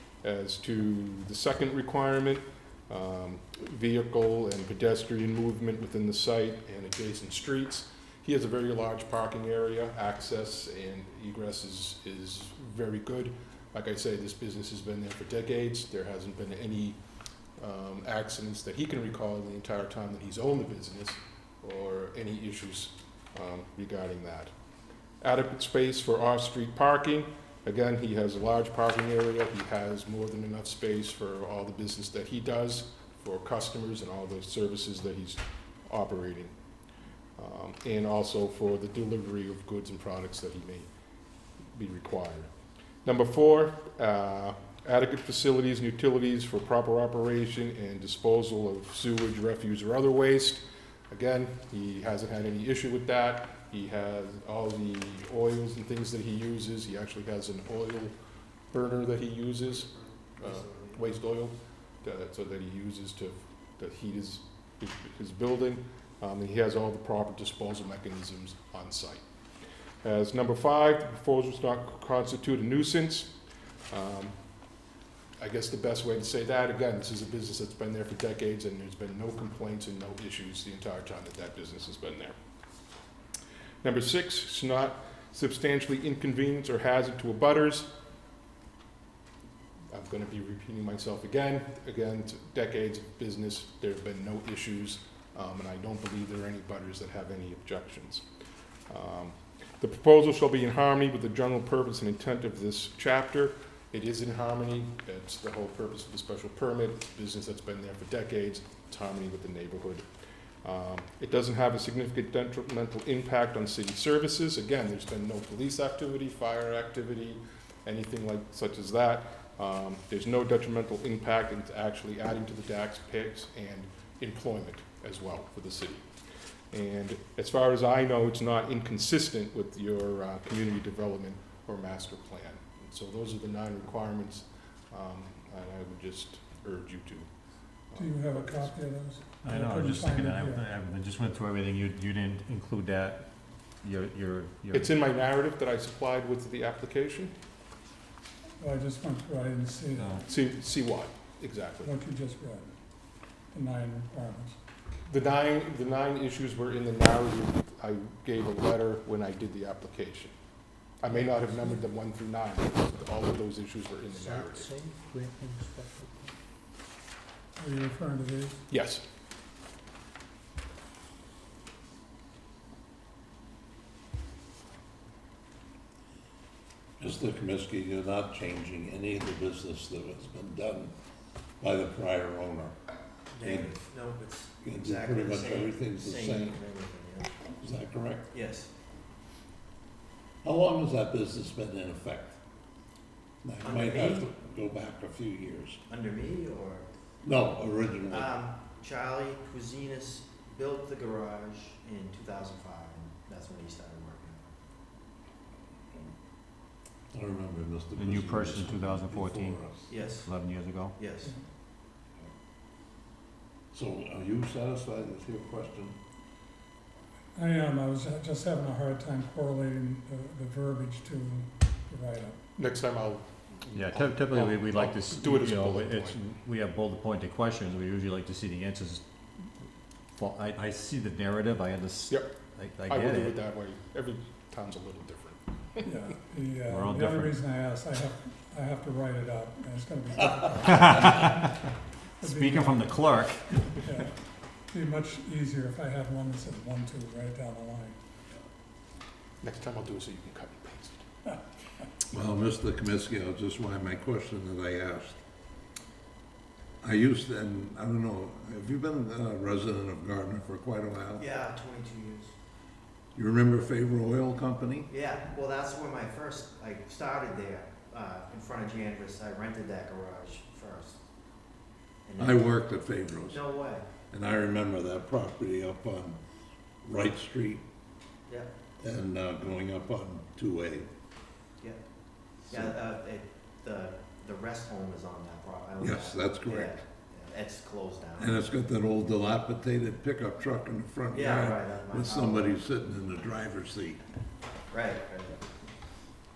As to the second requirement, um, vehicle and pedestrian movement within the site and adjacent streets. He has a very large parking area, access and egress is, is very good. Like I say, this business has been there for decades, there hasn't been any um, accidents that he can recall the entire time that he's owned the business, or any issues um, regarding that. Adequate space for off-street parking, Again, he has a large parking area, he has more than enough space for all the business that he does, for customers and all the services that he's operating. Um, And also for the delivery of goods and products that he may be required. Number four, uh, adequate facilities and utilities for proper operation and disposal of sewage, refuse, or other waste. Again, he hasn't had any issue with that. He has all the oils and things that he uses. He actually has an oil burner that he uses, uh, waste oil, that- so that he uses to, to heat his, his building. Um, and he has all the proper disposal mechanisms on site. As number five, the proposal does not constitute a nuisance. Um, I guess the best way to say that, again, this is a business that's been there for decades and there's been no complaints and no issues the entire time that that business has been there. Number six, it's not substantially inconvenience or hazard to abutters. I'm gonna be repeating myself again, again, it's decades of business, there have been no issues, um, and I don't believe there are any butters that have any objections. Um, The proposal shall be in harmony with the general purpose and intent of this chapter. It is in harmony, that's the whole purpose of the special permit, it's a business that's been there for decades, it's harmony with the neighborhood. Um, It doesn't have a significant detrimental impact on city services. Again, there's been no police activity, fire activity, anything like, such as that. Um, There's no detrimental impact, and it's actually adding to the tax picks and employment as well for the city. And as far as I know, it's not inconsistent with your uh, community development or master plan. And So those are the nine requirements, um, and I would just urge you to. uh, Do you have a copy of those? I know, I was just looking at, it. I I just went through everything, you, you didn't include that, your, your, your. It's in my narrative that I supplied with the application. Well, Oh, I just went through, I didn't see No. See, see what, exactly. what you just read, the nine requirements. The nine, the nine issues were in the narrative. I gave a letter when I did the application. I may not have numbered them one through nine, but all of those issues were in the narrative. Are you referring to these? Yes, Mr. Kaminsky, you're not changing any of the business that has been done by the prior owner. Negative. No, it's And exactly pretty the much same. everything's the same, and everything, is that correct? yeah. Yes, How long has that business been in effect? Now, you Under might have me? to go back a few years. under me or, No, originally, um, Charlie Cuisinis built the garage in two thousand five, and that's when he started working. I remember Mr. The new Kaminsky person in was 2014. before us. Yes, Eleven years ago? yes, So are you satisfied with your question? I am, I was just having a hard time correlating the, the verbiage to the write-up. next time I'll. Yeah, typ- typically, we, we like to, s- Do it as you know, bullet it's, we have bullet pointed questions, we usually like to see the answers. Well, I, I see the narrative, I understand. I, I I will get do it it. that way. Every town's a little different. Yeah, the, We're all uh, the only different. reason I asked, I have, I have to write it up, and it's gonna be. difficult. It'd be- Speaking from the clerk, yeah, It'd be much easier if I had one that said one, two, right down the line. Next time I'll do it so you can cut and paste it. Well, Mr. Kaminsky, I'll just why my question that I asked. I used, to- and I don't know, have you been a resident of Gardner for quite a while? yeah, twenty-two years. You remember Favor Oil Company? Yeah, well, that's where my first, I started there, uh, in front of Jandris, I rented that garage first. And I then- worked at Favor's, No way, and I remember that property up on Wright Street yeah, and uh, going up on two A. yeah, yeah, uh, it, the, the rest home is on that property. I own Yes, that. that's correct. Yeah, It's closed down. And it's got that old dilapidated pickup truck in the front Yeah, yard right, that's my with house. somebody sitting in the driver's seat. Right,